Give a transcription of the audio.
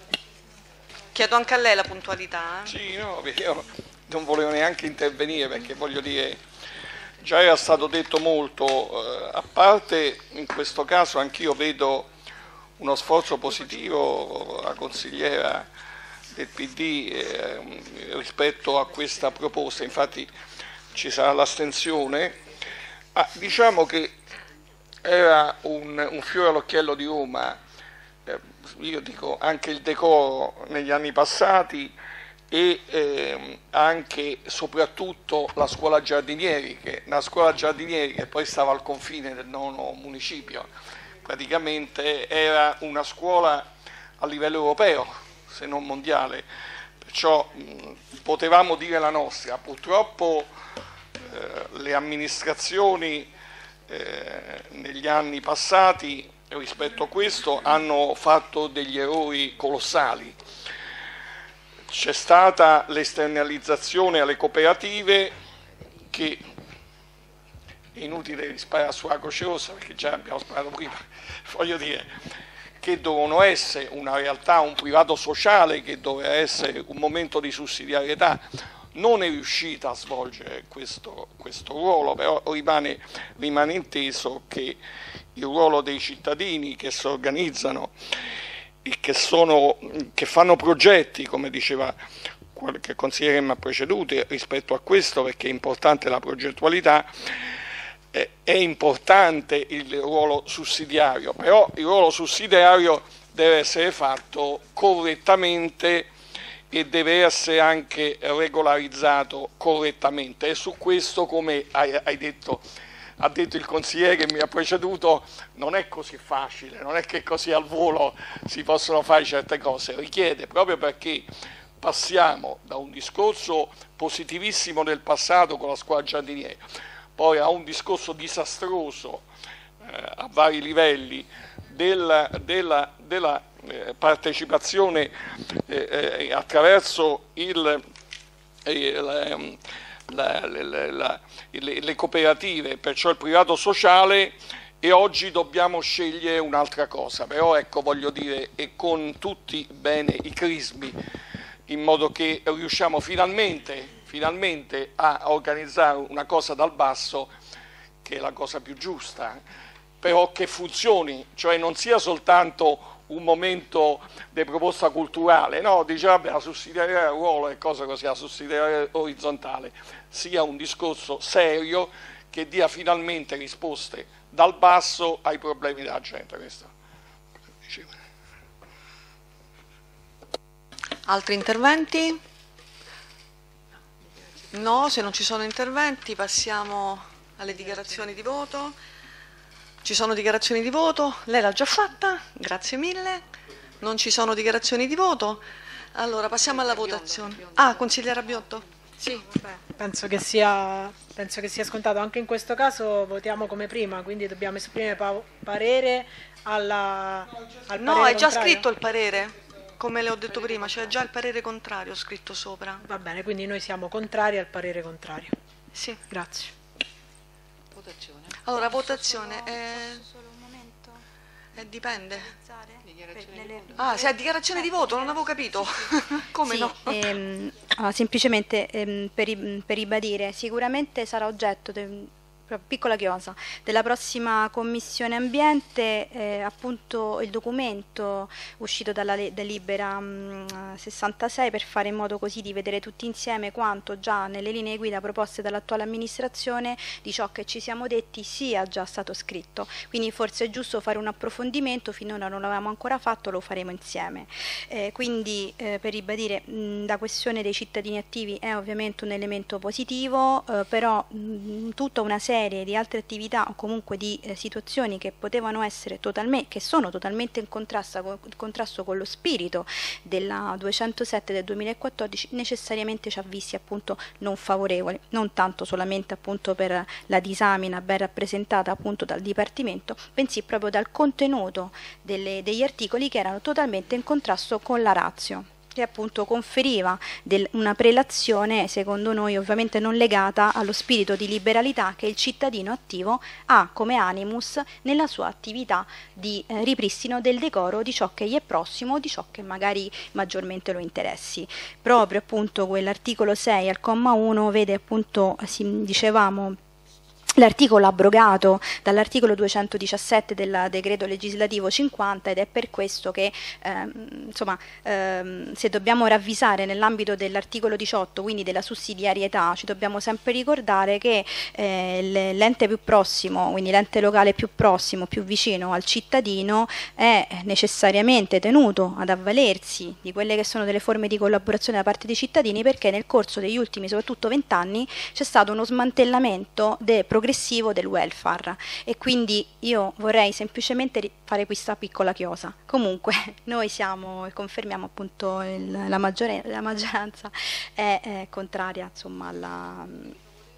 Chiedo anche a lei la puntualità. Eh? Sì, no, io non volevo neanche intervenire perché voglio dire già era stato detto molto, eh, a parte in questo caso anch'io vedo uno sforzo positivo, la consigliera del PD eh, rispetto a questa proposta, infatti ci sarà l'astensione, ah, diciamo che era un, un fiore all'occhiello di Roma, eh, io dico anche il decoro negli anni passati, e ehm, anche soprattutto la scuola giardinieri, che la scuola giardinieri che poi stava al confine del nono municipio, praticamente era una scuola a livello europeo, se non mondiale, perciò mh, potevamo dire la nostra, purtroppo eh, le amministrazioni eh, negli anni passati rispetto a questo hanno fatto degli errori colossali c'è stata l'esternalizzazione alle cooperative che è inutile sparare sulla Rossa perché già abbiamo sparato prima, voglio dire che dovevano essere una realtà, un privato sociale che doveva essere un momento di sussidiarietà, non è riuscita a svolgere questo, questo ruolo, però rimane, rimane inteso che il ruolo dei cittadini che si organizzano che, sono, che fanno progetti, come diceva qualche consigliere mi ha preceduto, rispetto a questo perché è importante la progettualità, è importante il ruolo sussidiario, però il ruolo sussidiario deve essere fatto correttamente e deve essere anche regolarizzato correttamente. E su questo come hai detto ha detto il consigliere che mi ha preceduto, non è così facile, non è che così al volo si possono fare certe cose, richiede proprio perché passiamo da un discorso positivissimo del passato con la squadra giardiniera, poi a un discorso disastroso eh, a vari livelli della, della, della eh, partecipazione eh, eh attraverso il, il la, la, le, le cooperative, perciò il privato sociale e oggi dobbiamo scegliere un'altra cosa, però ecco voglio dire e con tutti bene i crismi in modo che riusciamo finalmente, finalmente a organizzare una cosa dal basso che è la cosa più giusta, però che funzioni, cioè non sia soltanto un momento di proposta culturale, no, dice vabbè la sussidiarietà del ruolo è cosa così, la sussidiarietà orizzontale, sia un discorso serio che dia finalmente risposte dal basso ai problemi della gente. Questo. Altri interventi? No, se non ci sono interventi passiamo alle dichiarazioni di voto. Ci sono dichiarazioni di voto? Lei l'ha già fatta? Grazie mille. Non ci sono dichiarazioni di voto? Allora passiamo alla votazione. Ah, consigliera Biotto? Sì. Penso che, sia, penso che sia scontato. Anche in questo caso votiamo come prima, quindi dobbiamo esprimere pa parere alla, al No, parere è già contrario. scritto il parere, come le ho detto prima, c'è già il parere contrario scritto sopra. Va bene, quindi noi siamo contrari al parere contrario. Sì. Grazie. Votazione. Allora, votazione. Eh, eh, dipende. Ah, se è dichiarazione di voto, non avevo capito. Come sì, no? Ehm, semplicemente ehm, per, per, ribadire, sicuramente sarà oggetto de, piccola chiosa. Della prossima commissione ambiente eh, appunto il documento uscito dalla delibera mh, 66 per fare in modo così di vedere tutti insieme quanto già nelle linee guida proposte dall'attuale amministrazione di ciò che ci siamo detti sia già stato scritto. Quindi forse è giusto fare un approfondimento finora non l'avevamo ancora fatto lo faremo insieme. Eh, quindi eh, per ribadire mh, la questione dei cittadini attivi è ovviamente un elemento positivo eh, però mh, tutta una serie serie di altre attività o comunque di eh, situazioni che potevano essere totalmente, che sono totalmente in contrasto, in contrasto con lo spirito della 207 del 2014 necessariamente ci ha visti appunto non favorevoli, non tanto solamente appunto per la disamina ben rappresentata appunto dal Dipartimento, bensì proprio dal contenuto delle, degli articoli che erano totalmente in contrasto con la razio che appunto conferiva del, una prelazione, secondo noi ovviamente non legata allo spirito di liberalità che il cittadino attivo ha come animus nella sua attività di eh, ripristino del decoro di ciò che gli è prossimo o di ciò che magari maggiormente lo interessi. Proprio appunto quell'articolo 6 al comma 1 vede appunto, dicevamo, l'articolo abrogato dall'articolo 217 del decreto legislativo 50 ed è per questo che ehm, insomma, ehm, se dobbiamo ravvisare nell'ambito dell'articolo 18 quindi della sussidiarietà ci dobbiamo sempre ricordare che eh, l'ente più prossimo quindi l'ente locale più prossimo più vicino al cittadino è necessariamente tenuto ad avvalersi di quelle che sono delle forme di collaborazione da parte dei cittadini perché nel corso degli ultimi soprattutto vent'anni c'è stato uno smantellamento del programma progressivo del welfare e quindi io vorrei semplicemente fare questa piccola chiosa. Comunque noi siamo e confermiamo appunto il, la, maggiore, la, maggioranza è, è contraria insomma alla